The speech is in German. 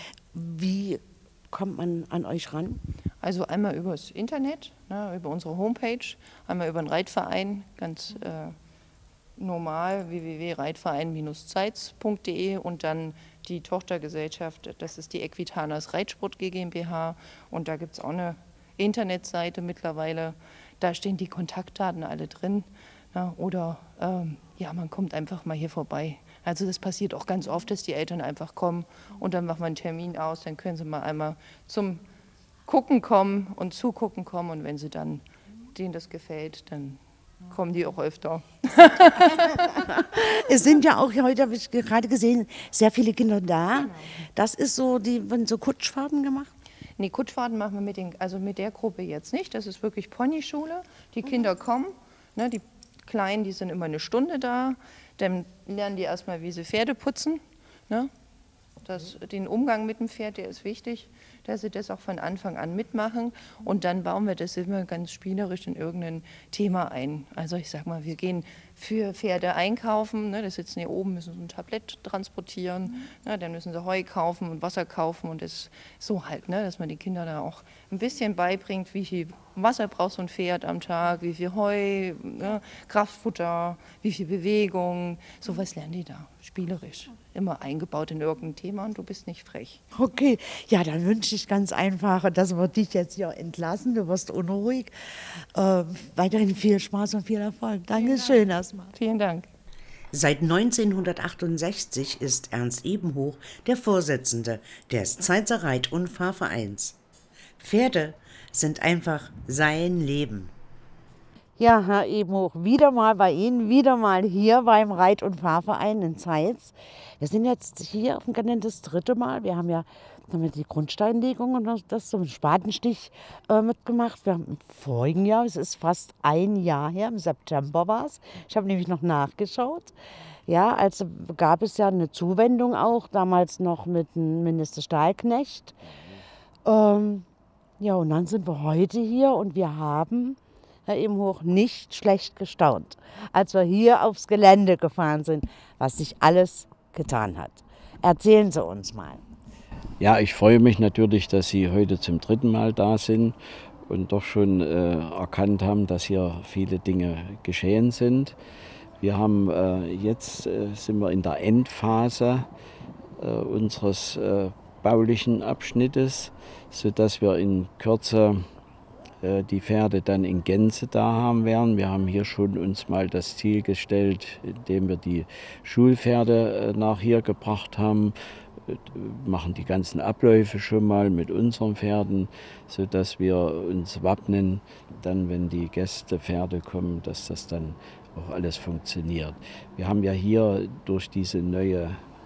wie kommt man an euch ran? Also einmal übers Internet, ne, über unsere Homepage, einmal über den Reitverein, ganz äh, normal www.reitverein-zeitz.de und dann die Tochtergesellschaft, das ist die Equitanas Reitsport GmbH und da gibt es auch eine Internetseite mittlerweile, da stehen die Kontaktdaten alle drin. Ne, oder ähm, ja, man kommt einfach mal hier vorbei. Also das passiert auch ganz oft, dass die Eltern einfach kommen und dann machen wir einen Termin aus, dann können sie mal einmal zum Gucken kommen und zugucken kommen und wenn sie dann denen das gefällt, dann kommen die auch öfter. es sind ja auch, heute habe ich gerade gesehen, sehr viele Kinder da. Genau. Das ist so, die werden so Kutschfahrten gemacht? Nee, Kutschfahrten machen wir mit, den, also mit der Gruppe jetzt nicht. Das ist wirklich Ponyschule. Die Kinder kommen, ne, die Kleinen, die sind immer eine Stunde da. Dann lernen die erstmal, wie sie Pferde putzen. Ne? Das, den Umgang mit dem Pferd, der ist wichtig, dass sie das auch von Anfang an mitmachen. Und dann bauen wir das immer ganz spielerisch in irgendein Thema ein. Also ich sag mal, wir gehen für Pferde einkaufen. Ne? Das sitzen hier oben, müssen so ein Tablett transportieren. Mhm. Ne? Dann müssen sie Heu kaufen und Wasser kaufen. Und das so halt, ne? dass man die Kinder da auch ein bisschen beibringt, wie viel Wasser braucht so ein Pferd am Tag, wie viel Heu, ne? Kraftfutter, wie viel Bewegung. Sowas lernen die da, spielerisch. Immer eingebaut in irgendein Thema und du bist nicht frech. Okay, ja, dann wünsche ich ganz einfach, dass wir dich jetzt hier entlassen. Du wirst unruhig. Äh, weiterhin viel Spaß und viel Erfolg. Dankeschön erstmal. Vielen Dank. Seit 1968 ist Ernst Ebenhoch der Vorsitzende des Zeitzer Reit- und Fahrvereins. Pferde sind einfach sein Leben. Ja, Herr Ebenhoch, wieder mal bei Ihnen, wieder mal hier beim Reit- und Fahrverein in Zeitz. Wir sind jetzt hier auf dem Gelände das dritte Mal. Wir haben ja damit die Grundsteinlegung und das, so einen Spatenstich äh, mitgemacht. Wir haben im vorigen Jahr, es ist fast ein Jahr her, im September war es. Ich habe nämlich noch nachgeschaut. Ja, also gab es ja eine Zuwendung auch, damals noch mit dem Minister Stahlknecht. Ähm, ja, und dann sind wir heute hier und wir haben Herr Imhoch, nicht schlecht gestaunt, als wir hier aufs Gelände gefahren sind, was sich alles getan hat. Erzählen Sie uns mal. Ja, ich freue mich natürlich, dass Sie heute zum dritten Mal da sind und doch schon äh, erkannt haben, dass hier viele Dinge geschehen sind. Wir haben äh, jetzt äh, sind wir in der Endphase äh, unseres äh, baulichen Abschnittes, sodass wir in Kürze äh, die Pferde dann in Gänze da haben werden. Wir haben hier schon uns mal das Ziel gestellt, indem wir die Schulpferde nach hier gebracht haben, machen die ganzen Abläufe schon mal mit unseren Pferden, sodass wir uns wappnen, dann wenn die Gäste Pferde kommen, dass das dann auch alles funktioniert. Wir haben ja hier durch diese neue